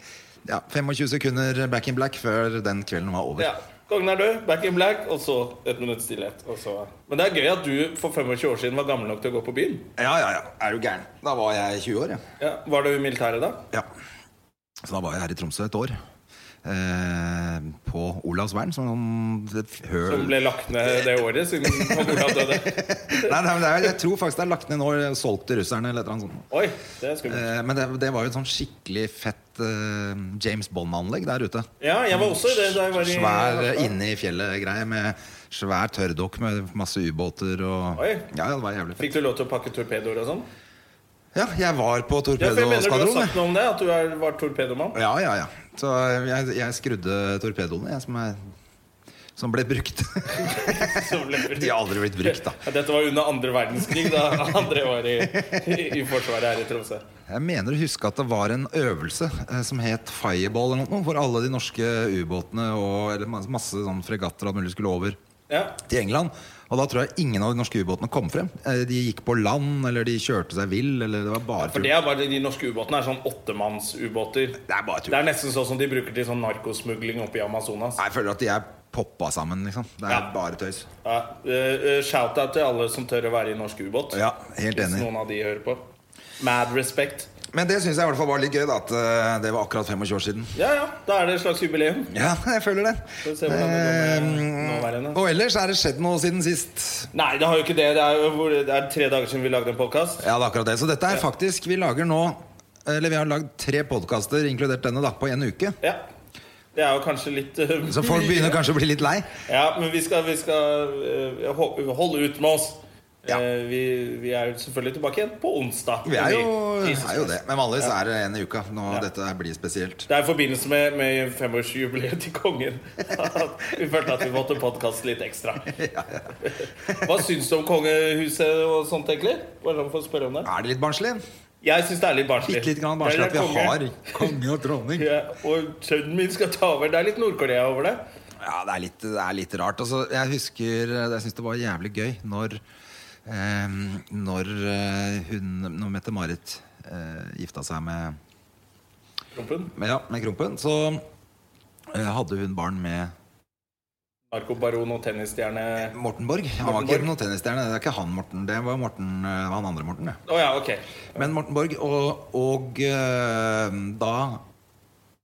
ja, 25 sekunder back in black før den kvelden var over. Ja. Kongen er død, back in black, og så et minutts stillhet. Og så. Men det er gøy at du for 25 år siden var gammel nok til å gå på byen. ja, ja. ja. Er du gæren? Da var jeg 20 år, ja. Ja. Var du i militæret da? ja. Så da var jeg her i Tromsø et år. Eh, på Olavsvern, som det høl Som ble lagt ned det året siden kong Olav døde? Nei, nei, men det er, Jeg tror faktisk det er lagt ned nå, solgt til russerne eller et eller annet sånt. Oi, det er skummelt. Eh, Men det, det var jo et sånn skikkelig fett eh, James Bond-anlegg der ute. Ja, jeg var også i det da jeg var i Svær eh, inne i fjellet-greie med svær tørrdokk med masse ubåter og Oi. Ja, det var jævlig fett. Fikk du lov til å pakke torpedoer og sånn? Ja, jeg var på Ja, for jeg mener du har sagt torpedoskvadronen. noe om det, at du er, var torpedomann. Ja, ja, ja. Så jeg, jeg skrudde torpedoene, jeg, som, er, som ble brukt. Så ble det- De har aldri blitt brukt, da. Ja, Dette var under andre verdenskrig, da andre var i, i, i Forsvaret her i Tromsø. Jeg mener å huske at det var en øvelse eh, som het Fireball eller noe, hvor alle de norske ubåtene og eller masse, masse sånn fregatter og alt mulig skulle over. Ja. til England. Og da tror jeg ingen av de norske ubåtene kom frem. Eh, De gikk på land, eller de kjørte seg vill, eller det var bare For det er bare De norske ubåtene er sånn åttemannsubåter. Det er bare tull. Det er nesten sånn som de bruker til sånn narkosmugling oppe i Amazonas. Jeg føler at de er poppa sammen, liksom. Det er Ja. bare tøys. Ja, eh, eh, Shout-out til alle som tør å være i norsk ubåt. Ja, helt Hvis enig. noen av de hører på. Mad respect. Men det syns jeg i hvert fall var litt gøy, da. At eh, det var akkurat 25 år siden. Ja, ja, da er det et slags jubileum. Ja, jeg føler det. Skal vi se hvordan det går med Eh, nåværende. og ellers er det skjedd noe siden sist. Nei, det har jo ikke det. Det er, jo hvor, det er tre dager siden vi lagde en podkast. Ja, det er akkurat det. Så dette er faktisk Vi lager nå Eller vi har lagd tre podkaster, inkludert denne, da, på én uke. Ja. Det er jo kanskje litt eh, Så folk begynner kanskje å bli litt lei. Ja, men vi skal, vi skal eh, ho- holde ut med oss. Ja. Eh, vi, vi er jo selvfølgelig tilbake igjen på onsdag. Vi er jo, Jesus er jo Christ. det. Men vanligvis er det en i uka. Nå, Dette her blir spesielt. Det er i forbindelse med, med femårsjubileet til kongen at vi følte at vi måtte podkaste litt ekstra. Hva syns du om kongehuset og sånt, egentlig? Bare for å spørre om det. Er det litt barnslig? Jeg syns det er litt barnslig. Bitte litt grann Det er barnslig at vi konge. har konge og dronning. Ja, og sønnen min skal ta over. Det er litt Nord-Korea over det. Ja, det er litt, det er litt rart. Altså, jeg husker eh, Jeg syns det var jævlig gøy når eh, Når eh, hun Når Mette-Marit eh, gifta seg med, Rumpen. med, ja, med Krompen, så eh, hadde hun barn med Narkobaron og tennisstjerne Å Morten Borg. Han var Morten ikke Borg. noen tennisstjerne. Det er ikke han Morten, det var Morten, eh, han andre Morten. Ja. ja, ok. Men Morten Borg, og, og eh, da